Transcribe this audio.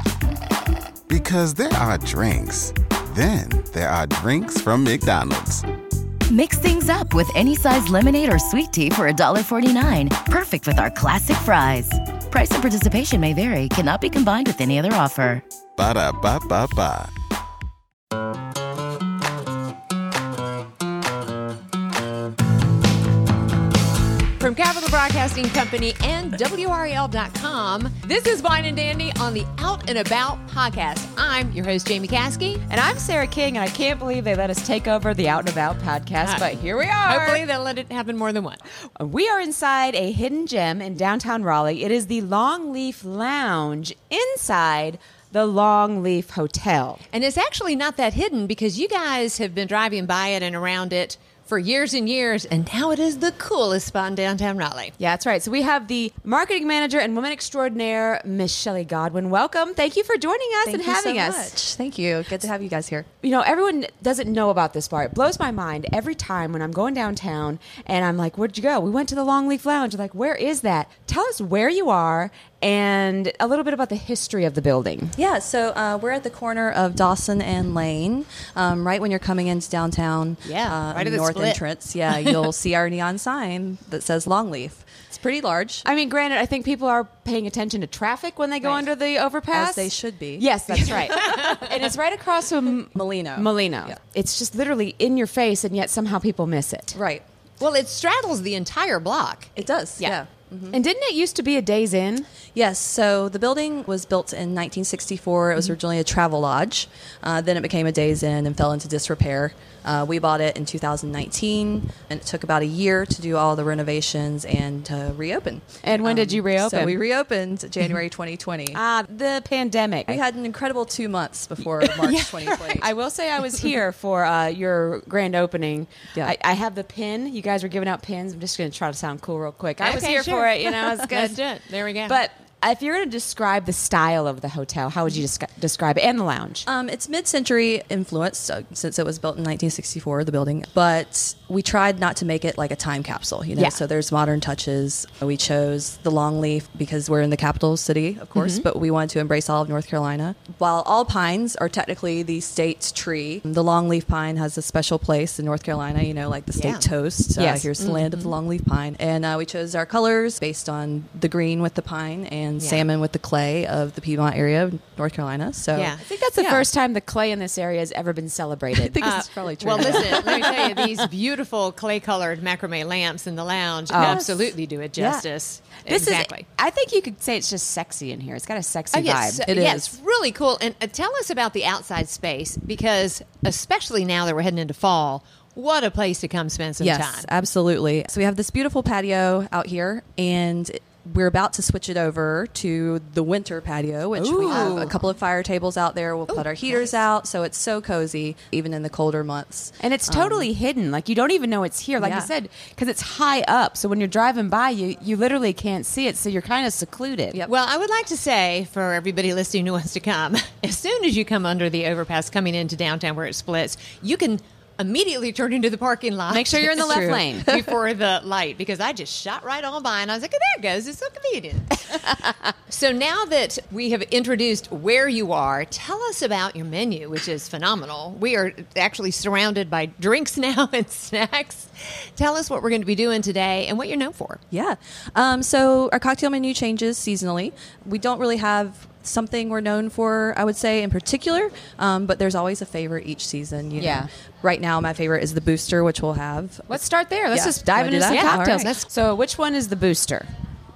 Because there are drinks, then there are drinks from McDonald's. Mix things up with any size lemonade or sweet tea for $1.49. Perfect with our classic fries. Price and participation may vary, cannot be combined with any other offer. Ba da ba ba ba. From Capital Broadcasting Company and WRL.com, this is Wine and Dandy on the Out and About podcast. I'm your host, Jamie Caskey. And I'm Sarah King, and I can't believe they let us take over the Out and About podcast, but here we are. Hopefully, they'll let it happen more than once. We are inside a hidden gem in downtown Raleigh. It is the Longleaf Lounge inside the Longleaf Hotel. And it's actually not that hidden because you guys have been driving by it and around it for years and years, and now it is the coolest spot in downtown Raleigh. Yeah, that's right. So we have the marketing manager and woman extraordinaire, Miss Shelley Godwin. Welcome. Thank you for joining us and having us. Thank you. Good to have you guys here. you know, everyone doesn't know about this bar. It blows my mind every time when I'm going downtown and I'm like, where'd you go? We went to the Longleaf Lounge. Like, where is that? Tell us where you are and a little bit about the history of the building. Yeah, so uh, we're at the corner of Dawson and Lane, um, right when you're coming into downtown. Yeah, uh, right at the north split. entrance. Yeah, you'll see our neon sign that says Longleaf. It's pretty large. I mean, granted, I think people are paying attention to traffic when they go under the overpass. As they should be. Yes, that's right. and it's right across from Molino. Molino. Yeah. It's just literally in your face, and yet somehow people miss it. Right. Well, it straddles the entire block. It does. yeah. Mm-hmm. And didn't it used to be a Days Inn? Yes, so the building was built in 1964. It was originally a travel lodge. Uh, then it became a Days Inn and fell into disrepair. Uh, we bought it in 2019, and it took about a year to do all the renovations and to reopen. Um, And when did you reopen? So we reopened January 2020. Ah, the pandemic. we had an incredible two months before March 2020. I will say I was here for uh, your grand opening. Yeah. I, I have the pin. You guys were giving out pins. I'm just going to try to sound cool real quick. I was Okay, here sure. for it. You know, it's good. Let's do it. There we go. But if you're going to describe the style of the hotel, how would you descri- describe it and the lounge? Um, it's mid-century influenced uh, since it was built in 1964, the building. But we tried not to make it like a time capsule, you know. Yeah. So there's modern touches. We chose the long leaf because we're in the capital city, of Mm-hmm. course, but we wanted to embrace all of North Carolina. While all pines are technically the state's tree, the long leaf pine has a special place in North Carolina. You know, like the state Yeah. toast. Uh, Yes. Mm-hmm. Here's the land of the long leaf pine, and uh, we chose our colors based on the green with the pine and salmon with the clay of the Piedmont area, of North Carolina. So Yeah. I think that's the yeah. first time the clay in this area has ever been celebrated. Uh, think this is probably true. Uh, Well, listen, let me tell you, these beautiful clay colored macrame lamps in the lounge absolutely do it Yeah. justice. This exactly. is. I think you could say it's just sexy in here. It's got a sexy Oh, yes, vibe. It yeah, is. It's really cool. And uh, tell us about the outside space because, especially now that we're heading into fall, what a place to come spend some yes, time. absolutely. So we have this beautiful patio out here, and we're about to switch it over to the winter patio, which we have a couple of fire tables out there. We'll put our heaters out, so it's so cozy, even in the colder months. And it's Um, totally hidden. Like you don't even know it's here. Like I Yeah. said, because it's high up. So when you're driving by, you you literally can't see it. So you're kind of secluded. Yep. Well, I would like to say for everybody listening who wants to come, as soon as you come under the overpass coming into downtown where it splits, you can immediately turn into the parking lot. Make sure you're in the It's left lane. before the light because I just shot right on by and I was like, oh, there it goes. It's so convenient. so now that we have introduced where you are, tell us about your menu, which is phenomenal. We are actually surrounded by drinks now and snacks. Tell us what we're going to be doing today and what you're known for. Yeah. Um, so our cocktail menu changes seasonally. We don't really have something we're known for, I would say, in particular, um, but there's always a favorite each season. You know. Yeah. Right now, my favorite is the booster, which we'll have. Let's start there. Let's Yeah. just dive Wanna do into some that? All cocktails. right. So which one is the booster?